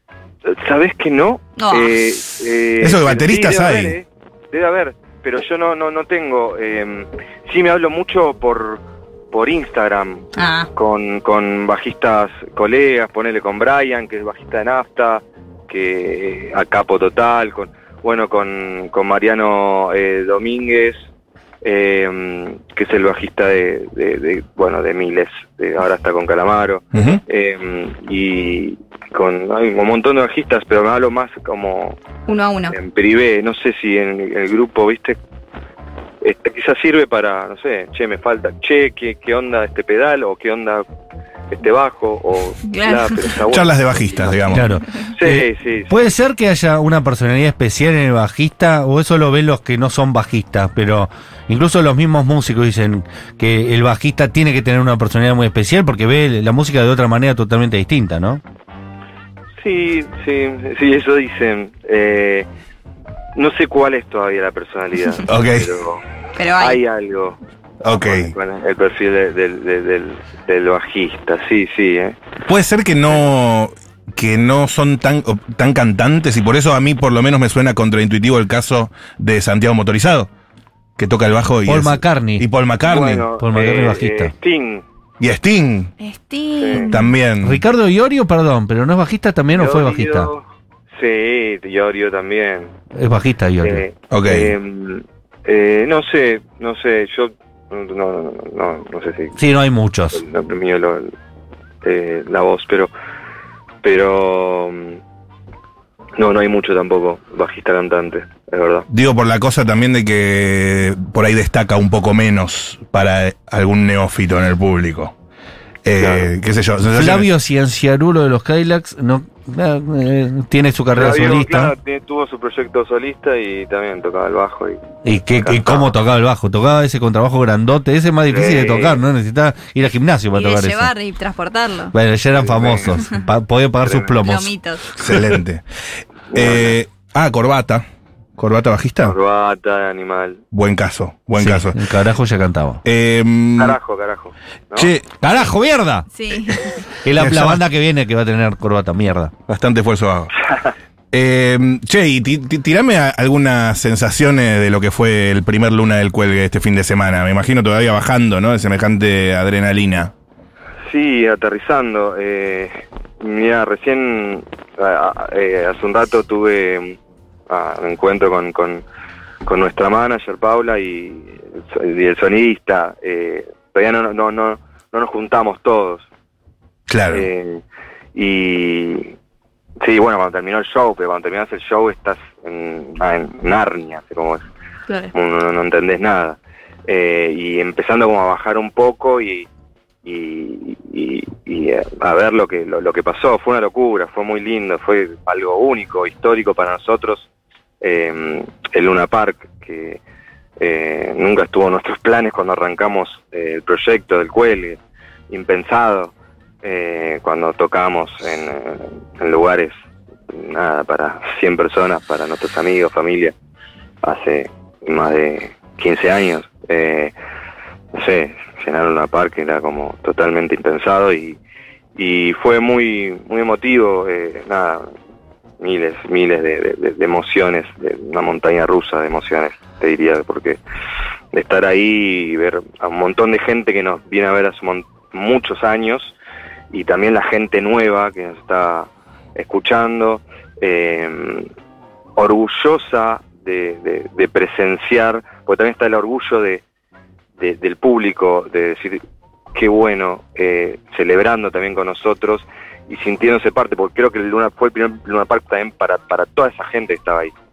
¿Sabés que no? Ah. Eh, eh, Eso de pero bateristas debe hay. haber, eh. Debe haber, pero yo no, no, no tengo. eh, sí me hablo mucho por, por Instagram, Ah, con, con bajistas colegas, ponele con Brian, que es bajista de nafta, que eh, a capo total, con bueno, con, con Mariano eh, Domínguez, eh, que es el bajista de, de- de, bueno de miles, de- ahora está con Calamaro, Ujú. eh, y con hay un montón de bajistas, pero me hablo más como uno a uno. en privé, no sé si en el grupo, viste, Este, quizás sirve para, no sé, che, me falta, che, ¿qué, qué onda este pedal o qué onda este bajo o Claro. bla, pero está bueno. Charlas de bajistas, digamos. Claro. Sí, Eh, sí, sí. ¿Puede ser que haya una personalidad especial en el bajista o eso lo ven los que no son bajistas? Pero incluso los mismos músicos dicen que el bajista tiene que tener una personalidad muy especial porque ve la música de otra manera totalmente distinta, ¿no? Sí, sí, sí, eso dicen. Eh, no sé cuál es todavía la personalidad, Ok. pero Pero hay. hay algo Ok. con el perfil de- del, del- del- del bajista, sí, sí, eh. Puede ser que no que no son tan, o- tan cantantes y por eso a mí por lo menos me suena contraintuitivo el caso de Santiago Motorizado, que toca el bajo y Paul es- McCartney. y Paul McCartney Bueno, eh, Paul McCartney bajista. Sting, eh, y Sting Steve. también. Ricardo Iorio, perdón, pero no es bajista también o fue bajista. Iorio. Sí, Iorio también. Es bajista Iorio. Eh, Ok. eh, eh, no sé, no sé, yo no, no, no, no sé si Sí, no hay muchos. lo mío lo- eh, la voz, pero pero mm, no, no hay mucho tampoco bajista cantante, es verdad. Digo por la cosa también de que por ahí destaca un poco menos para algún neófito en el público. Eh, Claro. qué sé yo. sensaciones- Flavio Cienciarulo de los Cadillacs no, eh, eh, tiene su carrera Flavio, solista. claro, tiene- tuvo su proyecto solista y también tocaba el bajo y ¿Y, qué, qué- cómo tocaba el bajo? Tocaba ese contrabajo grandote. Ese es más difícil de Sí. tocar, ¿no? Necesitaba ir al gimnasio para Y de tocar eso. llevar y transportarlo. Bueno, ya eran Sí, famosos. Pa- podían pagar sus Tremendo. plomos. Plomitos. Excelente. Eh, ah, corbata. Corbata bajista. corbata, animal. Buen caso, buen Sí, caso. El carajo ya cantaba. Mm. Em, Carajo, carajo. ¿no? Che, ¡Carajo, mierda! Sí. Es la, Ya la va. banda que viene que va a tener corbata, mierda. bastante esfuerzo hago. Eh, che, y ti- ti- tirame a- algunas sensaciones de lo que fue el primer luna del cuelgue este fin de semana. Me imagino todavía bajando, ¿no? De semejante adrenalina. Sí, aterrizando. Eh, mira, recién a- a- eh, hace un rato tuve mm, ah, un encuentro con, con, con nuestra manager Paula y, el so- y el sonidista. Eh, todavía no, no, no, no nos juntamos todos. Claro. Eh, y sí, bueno, cuando terminó el show, pero cuando terminas el show estás en, ah, en Narnia, así como es Claro. no, no- no entendés nada. Eh, y empezando como a bajar un poco y, y- y- y a ver lo que, lo, lo que pasó, fue una locura, fue muy lindo, fue algo único, histórico para nosotros, eh, el Luna Park, que eh, nunca estuvo en nuestros planes cuando arrancamos eh, el proyecto del cuelgue, impensado, eh, cuando tocamos en, eh, en lugares, nada, para 100 personas, para nuestros amigos, familia, hace más de 15 años. Eh, no sé, llenaron la parque, era como totalmente impensado y, y fue muy, muy emotivo. eh, nada, miles, miles de, de- de- de emociones, de una montaña rusa de emociones, te diría, porque de estar ahí y ver a un montón de gente que nos viene a ver hace mon- muchos años y también la gente nueva que nos está escuchando. eh, orgullosa de, de- de presenciar, porque también está el orgullo de, de- del público, de decir qué bueno, eh, celebrando también con nosotros y sintiéndose parte, porque creo que el Luna fue el primer Luna Park también para, para toda esa gente que estaba ahí.